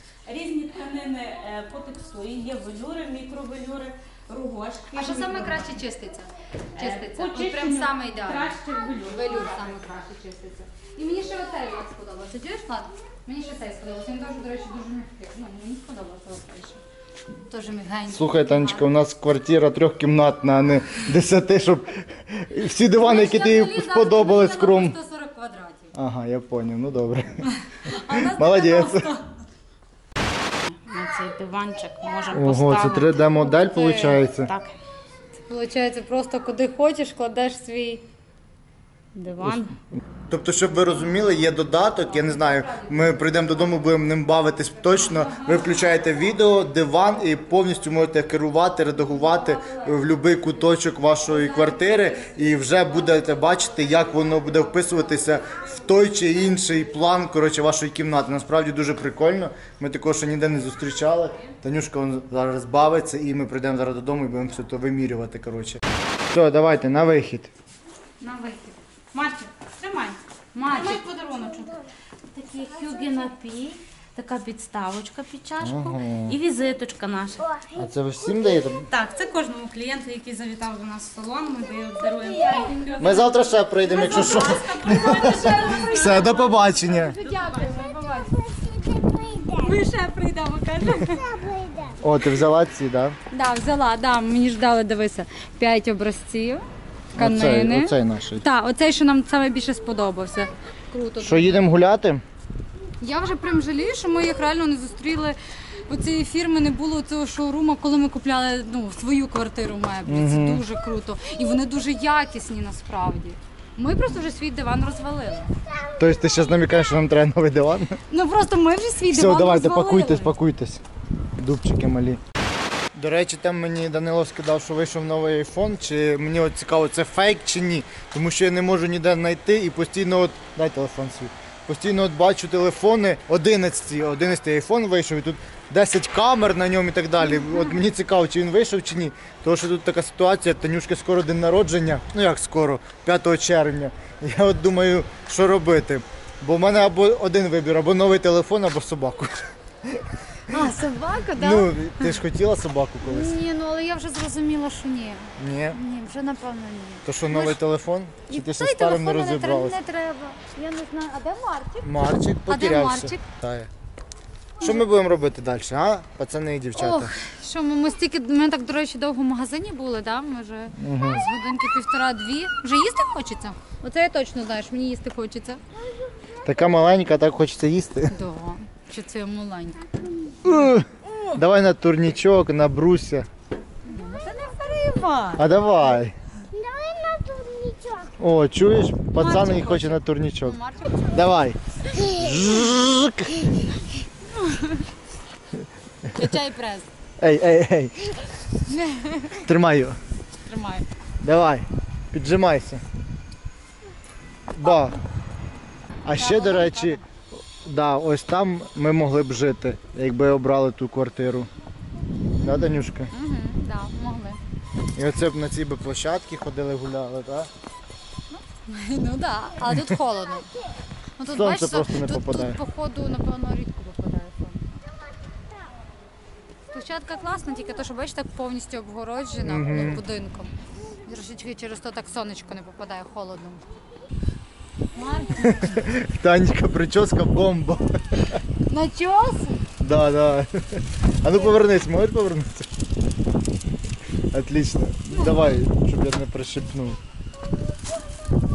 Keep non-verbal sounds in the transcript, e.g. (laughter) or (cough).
Різні тканини е, по текстурі, є велюри, мікровелюри, ругошки. А що саме краще чиститься? Чиститься. Е, От прям саме ідеально. краще велюр. Велюр саме краще чиститься. І мені ще оцей Влад сподобався. Чуєш, Влад? Мені ще цей сподобався. Він теж, до речі, дуже м'який. Ну, мені сподобався оцей ще. Теж мігенький. Слухай, Танечка, у нас квартира трьохкімнатна, а не десяти, щоб всі дивани, які тобі сподобались, кром. 140 квадратів. Ага, я поняв, ну добре. А в нас Молодець. Цей диванчик можемо Ого, це 3D-модель, Це- виходить. Так, Получається, просто куди хочеш, кладеш свій диван. Тобто, щоб ви розуміли, є додаток, я не знаю, ми прийдемо додому, будемо ним бавитись точно. Ви включаєте відео, диван і повністю можете керувати, редагувати в будь-який куточок вашої квартири, і вже будете бачити, як воно буде вписуватися в той чи інший план коротше, вашої кімнати. Насправді дуже прикольно. Ми такого ще ніде не зустрічали. Танюшка вон зараз бавиться, і ми прийдемо зараз додому і будемо все то вимірювати. Коротше. Все, давайте на вихід. на вихід. Мартін, тримай. Мальчик. Тримай подаруночок. Такий хюгі напій, така підставочка під чашку і візиточка наша. А це ви всім даєте? Так, це кожному клієнту, який завітав до нас в салон, ми даруємо. Ми завтра ще прийдемо, якщо що. Все, до побачення. Ми ще прийдемо, каже. О, ти взяла ці, так? Да, взяла, да, мені ж дали, дивися, 5 образців, Да? Оцей, оцей наш. Так, оцей, що нам саме більше сподобався. Круто. Що їдемо гуляти? Я вже прям жалію, що ми їх реально не зустріли. У цієї фірми не було цього шоуруму, коли ми купляли ну, свою квартиру меблі. Це дуже круто. І вони дуже якісні насправді. Ми просто вже свій диван розвалили. Тобто ти зараз намікаєш, що нам треба новий диван? Ну просто ми вже свій Все, диван давайте, розвалили. пакуйтесь, пакуйтесь. Дубчики малі. До речі, там мені Данило сказав, що вийшов новий айфон, чи мені от цікаво, це фейк чи ні. Тому що я не можу ніде знайти і постійно от. Дай телефон свій. Постійно от бачу телефони 11, 11 айфон вийшов, і тут 10 камер на ньому і так далі. От мені цікаво, чи він вийшов чи ні. Тому що тут така ситуація, Танюшки скоро день народження, ну як скоро, 5 червня. Я от думаю, що робити. Бо в мене або один вибір, або новий телефон, або собаку. А, (laughs) собака, да? Ну, ти ж хотіла собаку колись? Ні, ну але я вже зрозуміла, що ні. Ні. Ні, вже напевно ні. То що новий телефон? Чи ти ще старим не розібралась? не треба. Я не знаю, а де Мартік? Марчик А де потерявся. Марчик? Тає. Що ми будемо робити далі, а? Пацани і дівчата. Ох, що ми, ми стільки, ми так, до речі, довго в магазині були, да? Ми вже з годинки півтора-дві. Вже їсти хочеться? Оце я точно знаю, що мені їсти хочеться. Така маленька, так хочеться їсти. Да. Чи це маленька? Давай на турнічок, на бруся. Це не гриба. А давай. Давай на турнічок. О, чуєш? Пацан і хоче на турнічок. Марчик. Давай. Жжик. Да. Ось там ми могли б жити, якби обрали ту квартиру. Да, Данюшка? Угу, да, могли. І оце б на цій би площадці ходили, гуляли, так? Ну так, да, але тут холодно. Ну, тут, Сонце бачиш, просто не тут, попадає. Тут, походу, напевно, рідко попадає сонце. Площадка класна, тільки то, що бачиш, так повністю обгороджена ну, будинком. Трошечки через то так сонечко не попадає холодно. (laughs) Танечка, прическа бомба. начос? Да, да. А ну повернись, можеш повернутися? Отлично. Давай, щоб я не прищипнув.